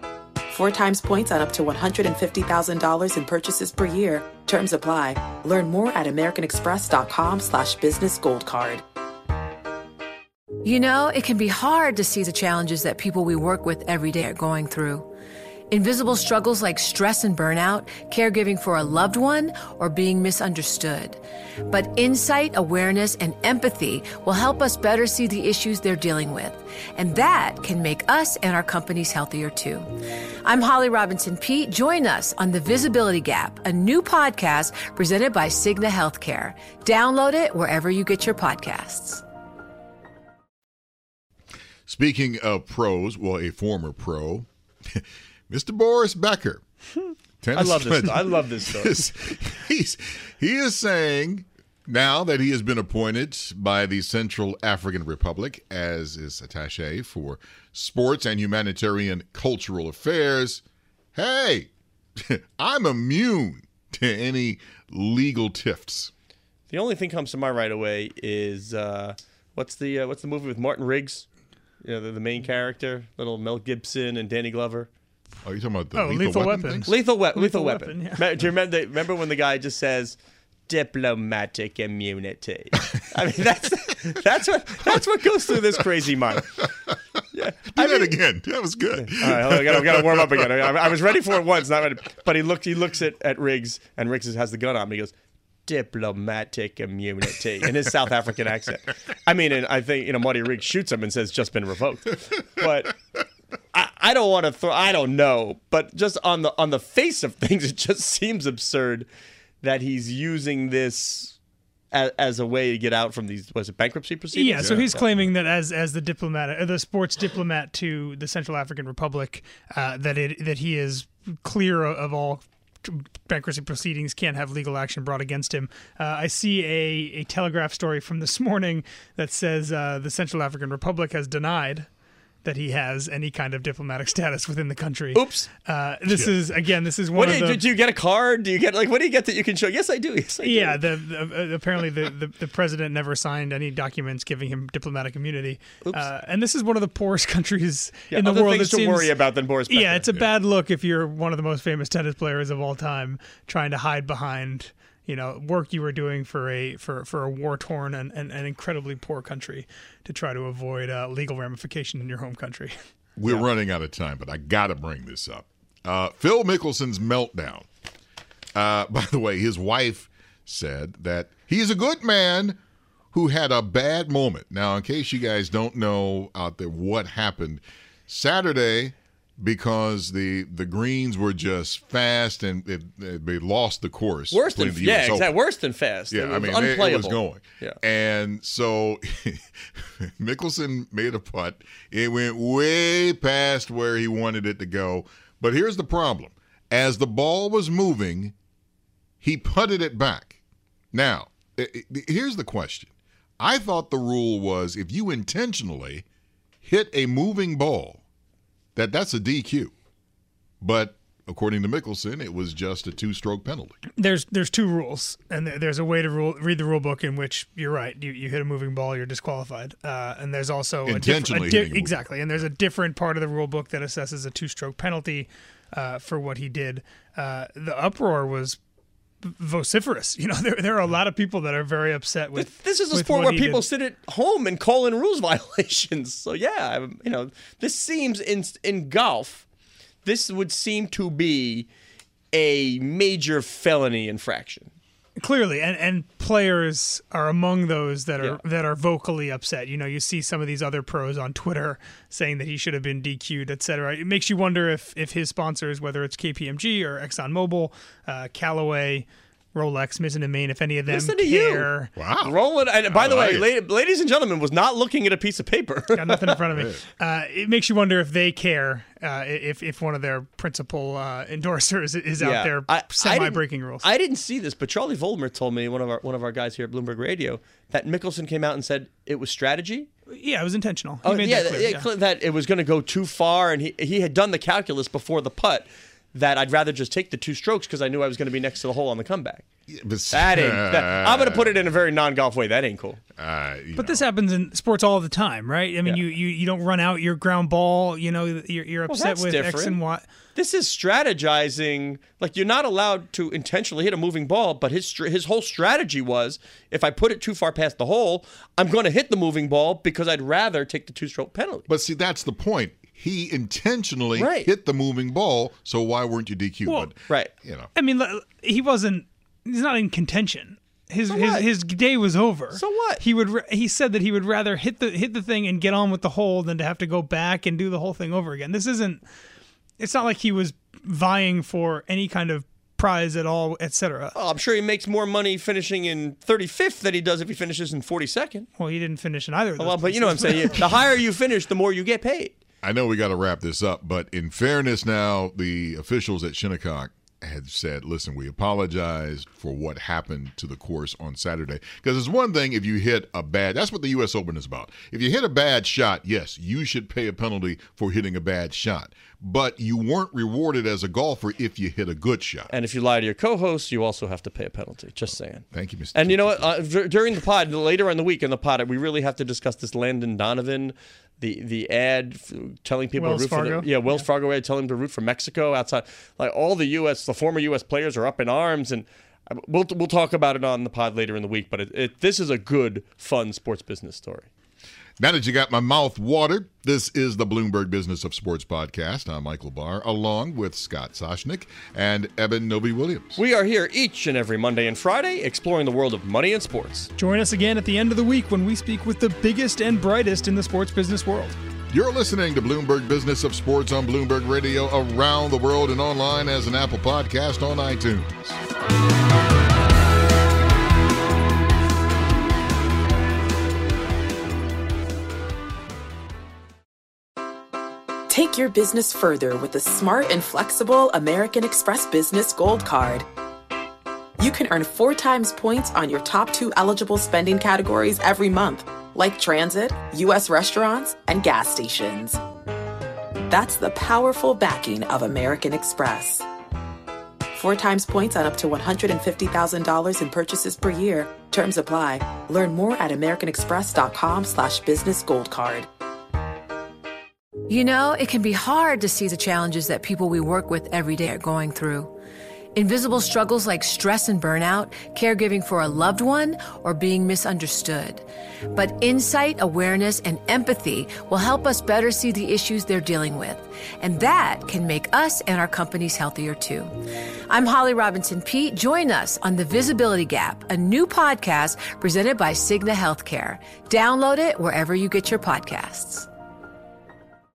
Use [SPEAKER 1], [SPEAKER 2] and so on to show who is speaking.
[SPEAKER 1] Four times points on up to $150,000 in purchases per year. Terms apply. Learn more at americanexpress.com slash business gold card.
[SPEAKER 2] You know, it can be hard to see the challenges that people we work with every day are going through. Invisible struggles like stress and burnout, caregiving for a loved one, or being misunderstood. But insight, awareness, and empathy will help us better see the issues they're dealing with. And that can make us and our companies healthier too. I'm Holly Robinson Pete. Join us on The Visibility Gap, a new podcast presented by Cigna Healthcare. Download it wherever you get your podcasts.
[SPEAKER 3] Speaking of pros, well, a former pro, Mr. Boris Becker.
[SPEAKER 4] I love this. I love this story.
[SPEAKER 3] He's, he is saying now that he has been appointed by the Central African Republic as his attache for sports and humanitarian cultural affairs, hey, I'm immune to any legal tiffs.
[SPEAKER 4] The only thing comes to mind right away is uh, what's the uh, what's the movie with Martin Riggs? You know, the, the main character, little Mel Gibson and Danny Glover.
[SPEAKER 3] Oh, you talking about the
[SPEAKER 5] Oh,
[SPEAKER 3] lethal,
[SPEAKER 5] Lethal
[SPEAKER 3] weapon?
[SPEAKER 5] Weapon.
[SPEAKER 3] things?
[SPEAKER 4] Lethal, we- lethal,
[SPEAKER 5] Lethal
[SPEAKER 4] weapon.
[SPEAKER 5] Weapon, yeah.
[SPEAKER 4] Do you remember, remember when the guy just says diplomatic immunity? I mean, that's that's what that's what goes through this crazy mind. Yeah,
[SPEAKER 3] Do that again. That was good.
[SPEAKER 4] All right, on, I gotta, I gotta warm up again. I, I was ready for it once, not ready. But he looked. He looks at, at Riggs, and Riggs has the gun on him. He goes, "Diplomatic immunity" in his South African accent. I mean, and I think you know Marty Riggs shoots him and says, "Just been revoked." But I, I don't want to throw. I don't know. But just on the on the face of things, it just seems absurd that he's using this. As, as a way to get out from these was it bankruptcy proceedings?
[SPEAKER 5] Yeah, so he's claiming that as as the diplomat, uh, the sports diplomat to the Central African Republic, uh, that it that he is clear of, of all bankruptcy proceedings, can't have legal action brought against him. Uh, I see a a Telegraph story from this morning that says uh, the Central African Republic has denied that he has any kind of diplomatic status within the country.
[SPEAKER 4] Oops.
[SPEAKER 5] Uh, this
[SPEAKER 3] Yeah.
[SPEAKER 5] is again. This is one
[SPEAKER 4] What
[SPEAKER 5] of
[SPEAKER 4] do
[SPEAKER 5] the.
[SPEAKER 4] did you get a card? Do you get like what do you get that you can show? Yes, I do. Yes, I do.
[SPEAKER 5] yeah, the, the uh, apparently the, the, the president never signed any documents giving him diplomatic immunity, uh, and this is one of the poorest countries
[SPEAKER 4] Yeah,
[SPEAKER 5] in the world.
[SPEAKER 4] things to
[SPEAKER 5] seems-
[SPEAKER 4] worry about than Boris. Becker.
[SPEAKER 5] Yeah, it's a bad look if you're one of the most famous tennis players of all time, trying to hide behind you know work you were doing for a for, for a war torn and, and, incredibly poor country to try to avoid uh, legal ramification in your home country.
[SPEAKER 3] We're running out of time, but I got to bring this up. Uh, Phil Mickelson's meltdown. Uh, by the way, his wife said that he's a good man who had a bad moment. Now, in case you guys don't know out there what happened, Saturday, because the the greens were just fast and it, it- they lost the course.
[SPEAKER 4] worse than
[SPEAKER 3] the
[SPEAKER 4] yeah, exactly. Worse than fast.
[SPEAKER 3] Yeah,
[SPEAKER 4] it
[SPEAKER 3] I mean, it-
[SPEAKER 4] unplayable.
[SPEAKER 3] it was going.
[SPEAKER 4] Yeah.
[SPEAKER 3] And so Mickelson made a putt. It went way past where he wanted it to go. But here's the problem as the ball was moving, he putted it back. Now, here's the question I thought the rule was if you intentionally hit a moving ball, that that's a DQ. But according to Mickelson, it was just a two stroke penalty.
[SPEAKER 5] There's there's two rules, and there's a way to rule, read the rule book in which you're right. You, you hit a moving ball, you're disqualified. Uh, and there's also
[SPEAKER 3] Intentionally
[SPEAKER 5] a di- exactly, and there's a different part of the rule book that assesses a two-stroke penalty uh, for what he did. Uh, the uproar was vociferous. You know, there there are a lot of people that are very upset with.
[SPEAKER 4] This is a sport where people
[SPEAKER 5] did.
[SPEAKER 4] sit at home and call in rules violations. So yeah, I'm- you know, this seems in in golf, this would seem to be a major felony infraction.
[SPEAKER 5] Clearly and, and players are among those that are
[SPEAKER 4] Yeah.
[SPEAKER 5] that are vocally upset you know you see some of these other pros on twitter saying that he should have been dq'd etc it makes you wonder if if his sponsors whether it's kpmg or exxonmobil uh, callaway rolex mizzen and main if any of them
[SPEAKER 4] Listen to you.
[SPEAKER 5] care
[SPEAKER 3] Wow.
[SPEAKER 4] Roland, and by the
[SPEAKER 3] like
[SPEAKER 4] way, la- ladies and gentlemen, was not looking at a piece of paper.
[SPEAKER 5] got nothing in front of me. Uh, it makes you wonder if they care uh, if if one of their principal uh, endorsers is out there
[SPEAKER 4] I- I
[SPEAKER 5] semi
[SPEAKER 4] didn't-
[SPEAKER 5] breaking rules.
[SPEAKER 4] I didn't see this, but Charlie Voldemar told me one of our one of our guys here at Bloomberg Radio that Mickelson came out and said it was strategy.
[SPEAKER 5] yeah, it was intentional. He
[SPEAKER 4] Oh,
[SPEAKER 5] made
[SPEAKER 4] yeah,
[SPEAKER 5] that clear,
[SPEAKER 4] yeah,
[SPEAKER 5] yeah.
[SPEAKER 4] that it was going to go too far, and he he had done the calculus before the putt that I'd rather just take the two strokes because I knew I was going to be next to the hole on the comeback.
[SPEAKER 3] But,
[SPEAKER 4] That ain't. That, I'm going to put it in a very non-golf way. That ain't cool.
[SPEAKER 3] Uh,
[SPEAKER 5] But
[SPEAKER 3] know.
[SPEAKER 5] this happens in sports all the time, right? I mean,
[SPEAKER 4] Yeah.
[SPEAKER 5] you, you you don't run out your ground ball. You know, you're, you're upset
[SPEAKER 4] that's
[SPEAKER 5] with X and Y.
[SPEAKER 4] This is strategizing. Like you're not allowed to intentionally hit a moving ball, but his his whole strategy was if I put it too far past the hole, I'm going to hit the moving ball because I'd rather take the two-stroke penalty.
[SPEAKER 3] But see, that's the point. He intentionally
[SPEAKER 4] Right.
[SPEAKER 3] hit the moving ball, so why weren't you DQ?
[SPEAKER 5] Well,
[SPEAKER 3] but
[SPEAKER 4] right.
[SPEAKER 3] you know,
[SPEAKER 5] I mean, he wasn't. He's not in contention. His his, his day was over.
[SPEAKER 4] So what?
[SPEAKER 5] He would. He said that he would rather hit the hit the thing and get on with the hole than to have to go back and do the whole thing over again. This isn't. It's not like he was vying for any kind of prize at all, etc.
[SPEAKER 4] Oh, I'm sure he makes more money finishing in 35th than he does if he finishes in 42nd.
[SPEAKER 5] Well, he didn't finish in either of those.
[SPEAKER 4] Well, but you know what I'm saying. the higher you finish, the more you get paid.
[SPEAKER 3] I know we got to wrap this up. But in fairness, now the officials at Shinnecock had said, "Listen, we apologize for what happened to the course on Saturday. Because it's one thing if you hit a bad. That's what the U.S. Open is about. If you hit a bad shot, yes, you should pay a penalty for hitting a bad shot. But you weren't rewarded as a golfer if you hit a good shot.
[SPEAKER 4] And if you lie to your co-host, you also have to pay a penalty. Just saying.
[SPEAKER 3] Thank you, Mr.
[SPEAKER 4] And you know what? Uh, dur- during the pod, later in the week in the pod, we really have to discuss this Landon Donovan, the the ad f- telling people
[SPEAKER 5] Wells
[SPEAKER 4] to root for the, yeah Wells Fargo ad telling them to root for Mexico outside. Like all the U.S. the former U.S. players are up in arms, and uh, we'll we'll talk about it on the pod later in the week. But it, it, this is a good, fun sports business story.
[SPEAKER 3] Now that you got my mouth watered, this is the Bloomberg Business of Sports podcast. I'm Michael Barr, along with Scott Soshnick and Eben Novy-Williams.
[SPEAKER 4] We are here each and every Monday and Friday, exploring the world of money and sports.
[SPEAKER 5] Join us again at the end of the week when we speak with the biggest and brightest in the sports business world.
[SPEAKER 3] You're listening to Bloomberg Business of Sports on Bloomberg Radio around the world and online as an Apple podcast on iTunes.
[SPEAKER 1] Take your business further with the smart and flexible American Express Business Gold Card. You can earn four times points on your top two eligible spending categories every month, like transit, U.S. restaurants, and gas stations. That's the powerful backing of American Express. Four times points on up to $150,000 in purchases per year. Terms apply. Learn more at americanexpress.com slash business gold card.
[SPEAKER 2] You know, it can be hard to see the challenges that people we work with every day are going through. Invisible struggles like stress and burnout, caregiving for a loved one, or being misunderstood. But insight, awareness, and empathy will help us better see the issues they're dealing with. And that can make us and our companies healthier too. I'm Holly Robinson Pete. Join us on The Visibility Gap, a new podcast presented by Cigna Healthcare. Download it wherever you get your podcasts.